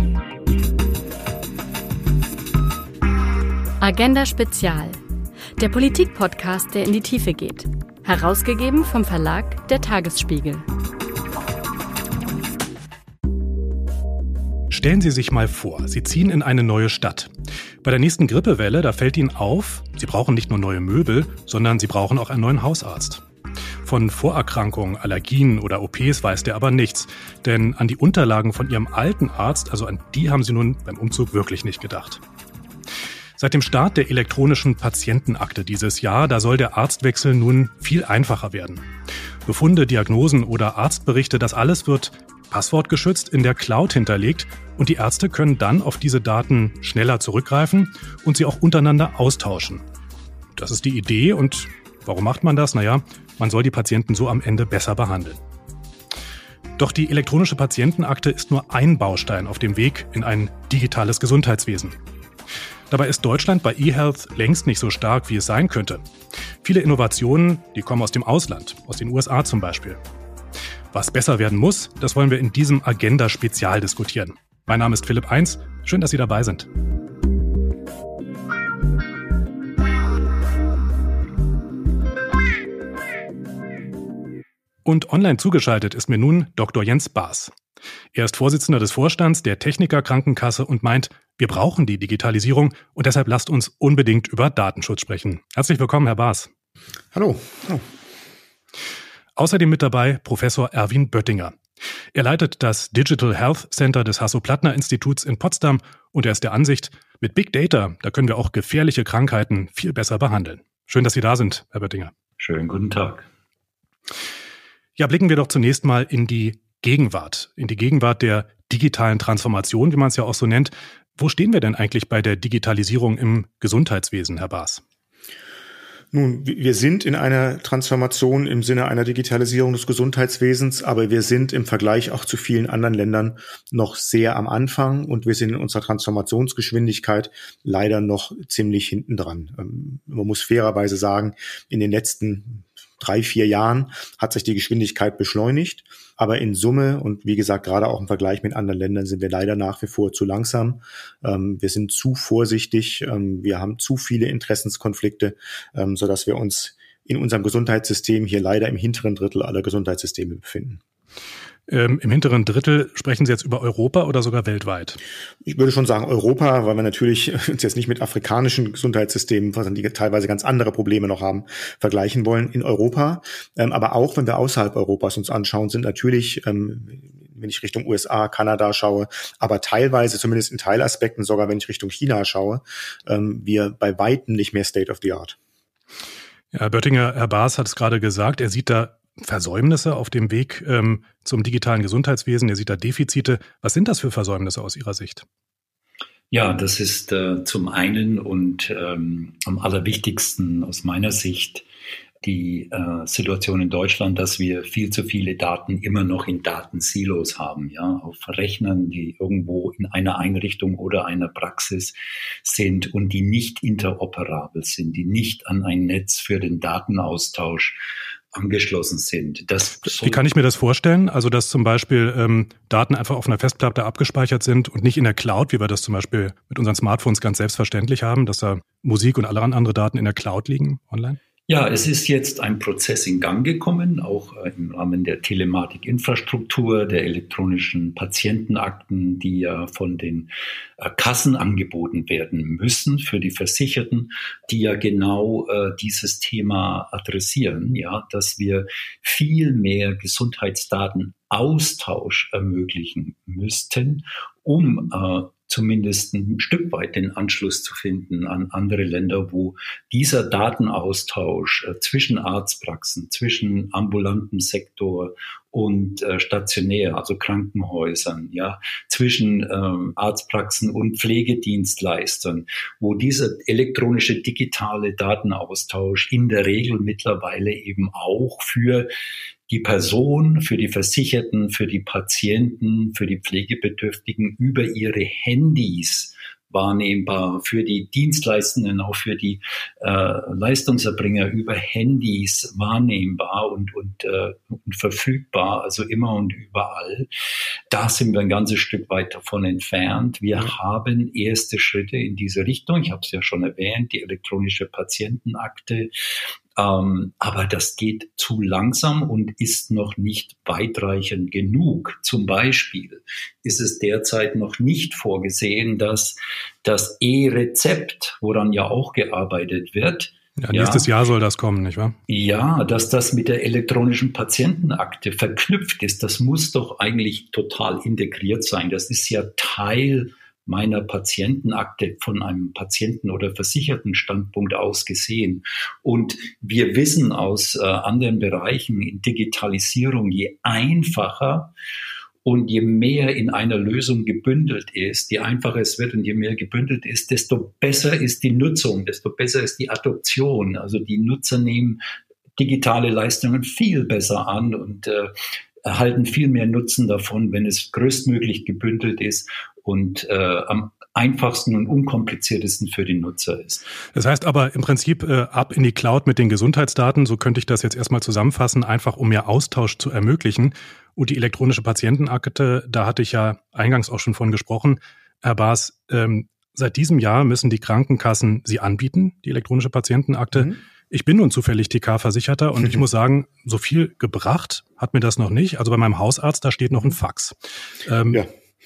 Agenda Spezial, der Politik-Podcast, der in die Tiefe geht. Herausgegeben vom Verlag Der Tagesspiegel. Stellen Sie sich mal vor, Sie ziehen in eine neue Stadt. Bei der nächsten Grippewelle, da fällt Ihnen auf, Sie brauchen nicht nur neue Möbel, sondern Sie brauchen auch einen neuen Hausarzt. Von Vorerkrankungen, Allergien oder OPs weiß der aber nichts, denn an die Unterlagen von Ihrem alten Arzt, also an die haben Sie nun beim Umzug wirklich nicht gedacht. Seit dem Start der elektronischen Patientenakte dieses Jahr, da soll der Arztwechsel nun viel einfacher werden. Befunde, Diagnosen oder Arztberichte, das alles wird passwortgeschützt in der Cloud hinterlegt und die Ärzte können dann auf diese Daten schneller zurückgreifen und sie auch untereinander austauschen. Das ist die Idee und warum macht man das? Naja, man soll die Patienten so am Ende besser behandeln. Doch die elektronische Patientenakte ist nur ein Baustein auf dem Weg in ein digitales Gesundheitswesen. Dabei ist Deutschland bei eHealth längst nicht so stark, wie es sein könnte. Viele Innovationen, die kommen aus dem Ausland, aus den USA zum Beispiel. Was besser werden muss, das wollen wir in diesem Agenda-Spezial diskutieren. Mein Name ist Philipp Eins. Schön, dass Sie dabei sind. Und online zugeschaltet ist mir nun Dr. Jens Baas. Er ist Vorsitzender des Vorstands der Techniker Krankenkasse und meint, wir brauchen die Digitalisierung und deshalb lasst uns unbedingt über Datenschutz sprechen. Herzlich willkommen, Herr Baas. Hallo. Hallo. Außerdem mit dabei Professor Erwin Böttinger. Er leitet das Digital Health Center des Hasso-Plattner-Instituts in Potsdam und er ist der Ansicht, mit Big Data, da können wir auch gefährliche Krankheiten viel besser behandeln. Schön, dass Sie da sind, Herr Böttinger. Schönen guten Tag. Ja, blicken wir doch zunächst mal in die Gegenwart, in die Gegenwart der digitalen Transformation, wie man es ja auch so nennt. Wo stehen wir denn eigentlich bei der Digitalisierung im Gesundheitswesen, Herr Baas? Nun, wir sind in einer Transformation im Sinne einer Digitalisierung des Gesundheitswesens, aber wir sind im Vergleich auch zu vielen anderen Ländern noch sehr am Anfang und wir sind in unserer Transformationsgeschwindigkeit leider noch ziemlich hinten dran. Ähm, man muss fairerweise sagen, in den letzten drei, vier Jahren hat sich die Geschwindigkeit beschleunigt. Aber in Summe und wie gesagt, gerade auch im Vergleich mit anderen Ländern sind wir leider nach wie vor zu langsam. Ähm, wir sind zu vorsichtig. Ähm, wir haben zu viele Interessenskonflikte, ähm, sodass wir uns in unserem Gesundheitssystem hier leider im hinteren Drittel aller Gesundheitssysteme befinden. Ähm, Im hinteren Drittel sprechen Sie jetzt über Europa oder sogar weltweit? Ich würde schon sagen Europa, weil wir natürlich uns jetzt nicht mit afrikanischen Gesundheitssystemen, die teilweise ganz andere Probleme noch haben, vergleichen wollen in Europa. Ähm, aber auch wenn wir außerhalb Europas uns anschauen, sind natürlich ähm, wenn ich Richtung USA, Kanada schaue, aber teilweise, zumindest in Teilaspekten, sogar wenn ich Richtung China schaue, ähm, wir bei weitem nicht mehr State of the Art. Ja, Herr Böttinger, Herr Baas hat es gerade gesagt, er sieht da Versäumnisse auf dem Weg ähm, zum digitalen Gesundheitswesen? Er sieht da Defizite. Was sind das für Versäumnisse aus Ihrer Sicht? Ja, das ist äh, zum einen und ähm, am allerwichtigsten aus meiner Sicht die äh, Situation in Deutschland, dass wir viel zu viele Daten immer noch in Datensilos haben, ja, auf Rechnern, die irgendwo in einer Einrichtung oder einer Praxis sind und die nicht interoperabel sind, die nicht an ein Netz für den Datenaustausch angeschlossen sind. Das Wie kann ich mir das vorstellen? Also, dass zum Beispiel ähm, Daten einfach auf einer Festplatte abgespeichert sind und nicht in der Cloud, wie wir das zum Beispiel mit unseren Smartphones ganz selbstverständlich haben, dass da Musik und alle andere Daten in der Cloud liegen online? Ja, es ist jetzt ein Prozess in Gang gekommen, auch äh, im Rahmen der Telematikinfrastruktur, der elektronischen Patientenakten, die ja von den äh, Kassen angeboten werden müssen für die Versicherten, die ja genau äh, dieses Thema adressieren, ja, dass wir viel mehr Gesundheitsdatenaustausch ermöglichen müssten, um äh, zumindest ein Stück weit den Anschluss zu finden an andere Länder, wo dieser Datenaustausch äh, zwischen Arztpraxen, zwischen ambulantem Sektor und äh, stationär, also Krankenhäusern, ja, zwischen ähm, Arztpraxen und Pflegedienstleistern, wo dieser elektronische digitale Datenaustausch in der Regel mittlerweile eben auch für die Person, für die Versicherten, für die Patienten, für die Pflegebedürftigen über ihre Handys wahrnehmbar, für die Dienstleistenden, auch für die äh, Leistungserbringer über Handys wahrnehmbar und, und, äh, und verfügbar, also immer und überall. Da sind wir ein ganzes Stück weit davon entfernt. Wir ja. haben erste Schritte in diese Richtung. Ich habe es ja schon erwähnt, die elektronische Patientenakte, ähm, aber das geht zu langsam und ist noch nicht weitreichend genug. Zum Beispiel ist es derzeit noch nicht vorgesehen, dass das E-Rezept, woran ja auch gearbeitet wird, ja, nächstes ja, Jahr soll das kommen, nicht wahr? Ja, dass das mit der elektronischen Patientenakte verknüpft ist, das muss doch eigentlich total integriert sein. Das ist ja Teil meiner Patientenakte von einem Patienten- oder versicherten Standpunkt aus gesehen. Und wir wissen aus äh, anderen Bereichen in Digitalisierung, je einfacher und je mehr in einer Lösung gebündelt ist, je einfacher es wird und je mehr gebündelt ist, desto besser ist die Nutzung, desto besser ist die Adoption. Also die Nutzer nehmen digitale Leistungen viel besser an und äh, erhalten viel mehr Nutzen davon, wenn es größtmöglich gebündelt ist und äh, am einfachsten und unkompliziertesten für den Nutzer ist. Das heißt aber im Prinzip äh, ab in die Cloud mit den Gesundheitsdaten, so könnte ich das jetzt erstmal zusammenfassen, einfach um mehr Austausch zu ermöglichen. Und die elektronische Patientenakte, da hatte ich ja eingangs auch schon von gesprochen, Herr Baas, ähm, seit diesem Jahr müssen die Krankenkassen sie anbieten, die elektronische Patientenakte. Mhm. Ich bin nun zufällig TK-Versicherter und ich muss sagen, so viel gebracht hat mir das noch nicht. Also bei meinem Hausarzt, da steht noch ein Fax. Ähm, ja.